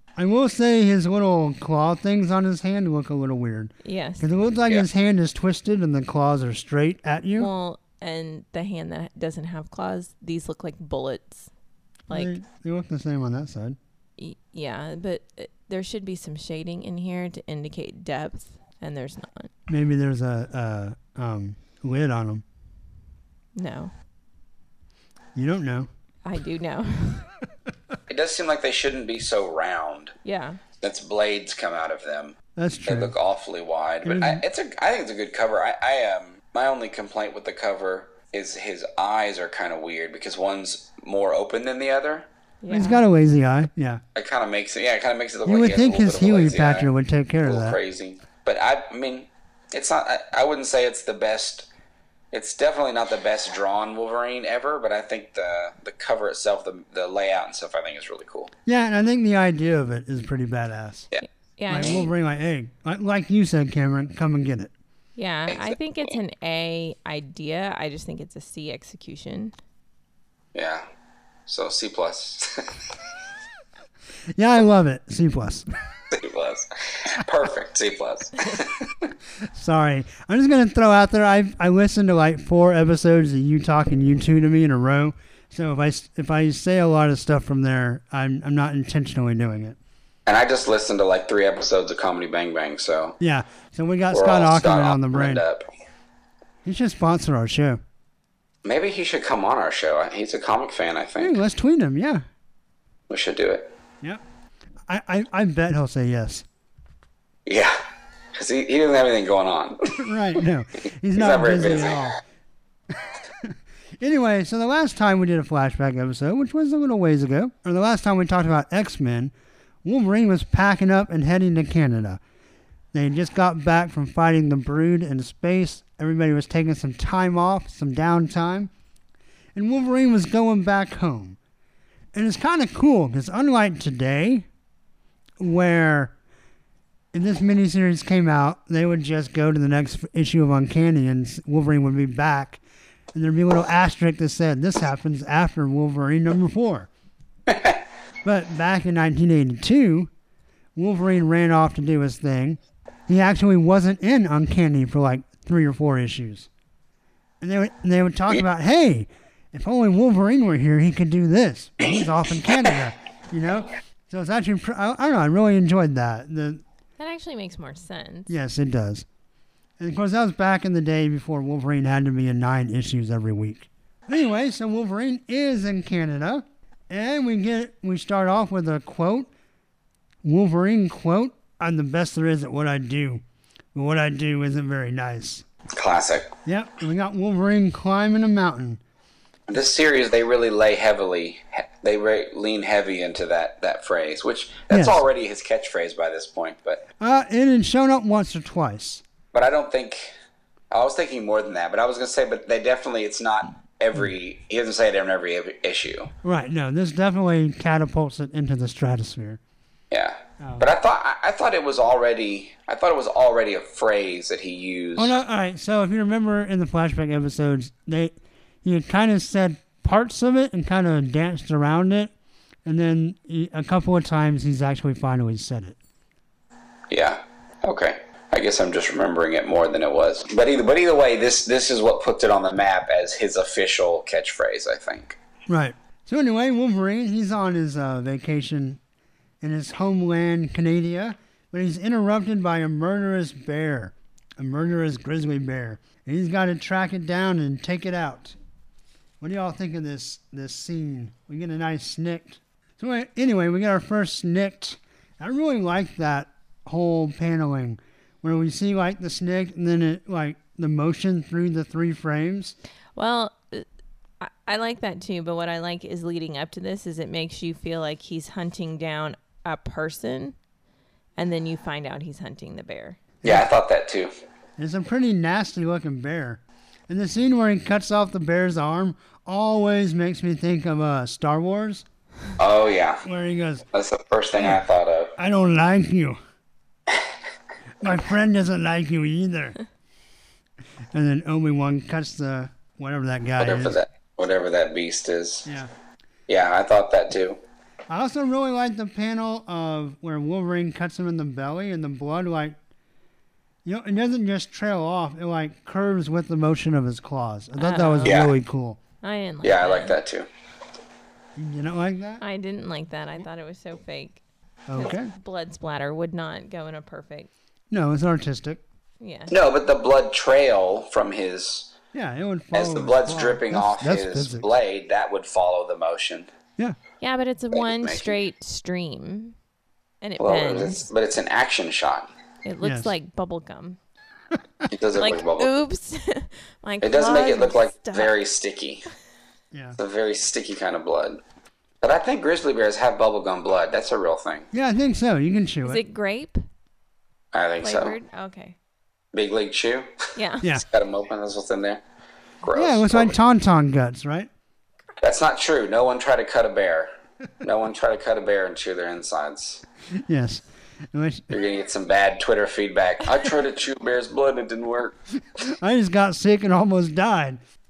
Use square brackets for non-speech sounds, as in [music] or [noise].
I will say his little claw things on his hand look a little weird. Yes. Because it looks like Yeah. his hand is twisted and the claws are straight at you. Well, and the hand that doesn't have claws, these look like bullets. Like, they, they look the same on that side. y- yeah, but uh, there should be some shading in here to indicate depth, and there's not. Maybe there's a, a um, lid on them. No, You don't know. I do know. [laughs] It does seem like they shouldn't be so round. yeah. That's blades come out of them. That's They true. look awfully wide, but Mm-hmm. I, it's a. I think it's a good cover. I, I um, my only complaint with the cover is his eyes are kind of weird because one's more open than the other. He's got a lazy eye. Yeah. It kind of makes it. Yeah, it kind of makes it look You like would he has a think little his bit of a healing lazy eye. factor would take care a of little that. crazy. But I, I mean, it's not. I, I wouldn't say it's the best. It's definitely not the best drawn Wolverine ever. But I think the the cover itself, the the layout and stuff, I think is really cool. Yeah, and I think the idea of it is pretty badass. Yeah. yeah, I Like mean- Wolverine, like, hey, like, like you said, Cameron, come and get it. yeah. I think it's an A idea. I just think it's a C execution. Yeah. So C plus. [laughs] Yeah, I love it. C plus. [laughs] C plus. Perfect. C plus. [laughs] Sorry, I'm just gonna throw out there. I I listened to like four episodes of you talking you two to me in a row. So if I s- if I say a lot of stuff from there, I'm I'm not intentionally doing it. and I just listened to like three episodes of Comedy Bang Bang. So Yeah. So we got we're Scott all Ackerman uh, on the Ackerman'd brain. Up. He should sponsor our show. Maybe he should come on our show. He's a comic fan. I Hey, think let's tweet him. Yeah. we should do it. Yep. I, I, I bet he'll say yes. Yeah. Because he, he doesn't have anything going on. [laughs] [laughs] Right. No, he's, not not, very busy, busy. at all. [laughs] anyway, so the last time we did a flashback episode, which was a little ways ago, or the last time we talked about X Men, Wolverine was packing up and heading to Canada. They had just got back from fighting the Brood in space. Everybody was taking some time off, some downtime, and Wolverine was going back home. And it's kind of cool because unlike today, where if this miniseries came out, they would just go to the next issue of Uncanny and s- Wolverine would be back. And there'd be a little asterisk that said, this happens after Wolverine number four. [laughs] but back in 1982, Wolverine ran off to do his thing. He actually wasn't in Uncanny for like three or four issues. And they would, they would talk about, hey, if only Wolverine were here, he could do this. But he's off in Canada, you know? So it's actually, pr- I, I don't know, I really enjoyed that. The, That actually makes more sense. Yes, it does. And of course, that was back in the day before Wolverine had to be in nine issues every week. Anyway, so Wolverine is in Canada, and we get we start off with a quote, Wolverine quote: "I'm the best there is at what I do, but what I do isn't very nice." Classic. Yep, and we got Wolverine climbing a mountain. This series, they really lay heavily, he- they re- lean heavy into that that phrase, which Yes. that's already his catchphrase by this point. But Uh, it had shown up once or twice. but I don't think I was thinking more than that. But I was gonna say, but they definitely, it's not every. He doesn't say it in every i- issue. Right? No, this definitely catapults it into the stratosphere. Yeah. Oh. But I thought I- I thought it was already I thought it was already a phrase that he used. Oh no! All right. So if you remember in the flashback episodes, they he kind of said parts of it and kind of danced around it, and then he, a couple of times he's actually finally said it. Yeah. Okay. I guess I'm just remembering it more than it was. But either but either way, this this is what puts it on the map as his official catchphrase. I think. Right. So anyway, Wolverine he's on his uh, vacation in his homeland, Canada, but he's interrupted by a murderous bear, a murderous grizzly bear, and he's got to track it down and take it out. What do y'all think of this this scene? We get a nice snicked. So a- anyway, we get our first snicked. I really like that whole paneling where we see like the snick and then it like the motion through the three frames. Well, uh, I, I like that too, but what I like is leading up to this is it makes you feel like he's hunting down a person and then you find out he's hunting the bear. Yeah, I thought that too. It's a pretty nasty looking bear. And the scene where he cuts off the bear's arm always makes me think of uh, Star Wars, Oh yeah, where he goes, that's the first thing I thought of. I don't like you. [laughs] My friend doesn't like you [laughs] either. And then Obi Wan cuts the whatever that guy Whatever is. that whatever that beast is. Yeah. Yeah, I thought that too. I also really like the panel of where Wolverine cuts him in the belly and the blood like you know, it doesn't just trail off, it like curves with the motion of his claws. I thought that was Uh-huh. Yeah. really cool. I didn't like Yeah, I that. like that too. You don't like that? I didn't like that. I thought it was so fake. Okay. Blood splatter would not go in a perfect. No, it's artistic. Yeah. No, but the blood trail from his Yeah, it would follow. as the his blood's claw. dripping Oh, That's- off that's his physics. blade, that would follow the motion. Yeah, Yeah, but it's a one making- straight stream and it Well, it's, bends. but it's an action shot. It looks Yes. like bubble gum. It doesn't Like, look bubble. oops. [laughs] My It doesn't make claws it look are like stuck. very sticky. yeah. It's a very sticky kind of blood. But I think grizzly bears have bubblegum blood. That's a real thing. Yeah, I think so. You can chew Is it. it grape I think flavored? so. Okay. Big league chew. [laughs] Yeah. Yeah. Got them open. That's what's in there. Gross. Yeah, it was like Probably. tauntaun guts, right? That's not true. No one tried to cut a bear. No one tried to cut a bear and chew their insides. Yes. Which- You're gonna get some bad Twitter feedback. I tried to chew bear's blood and it didn't work. I just got sick and almost died.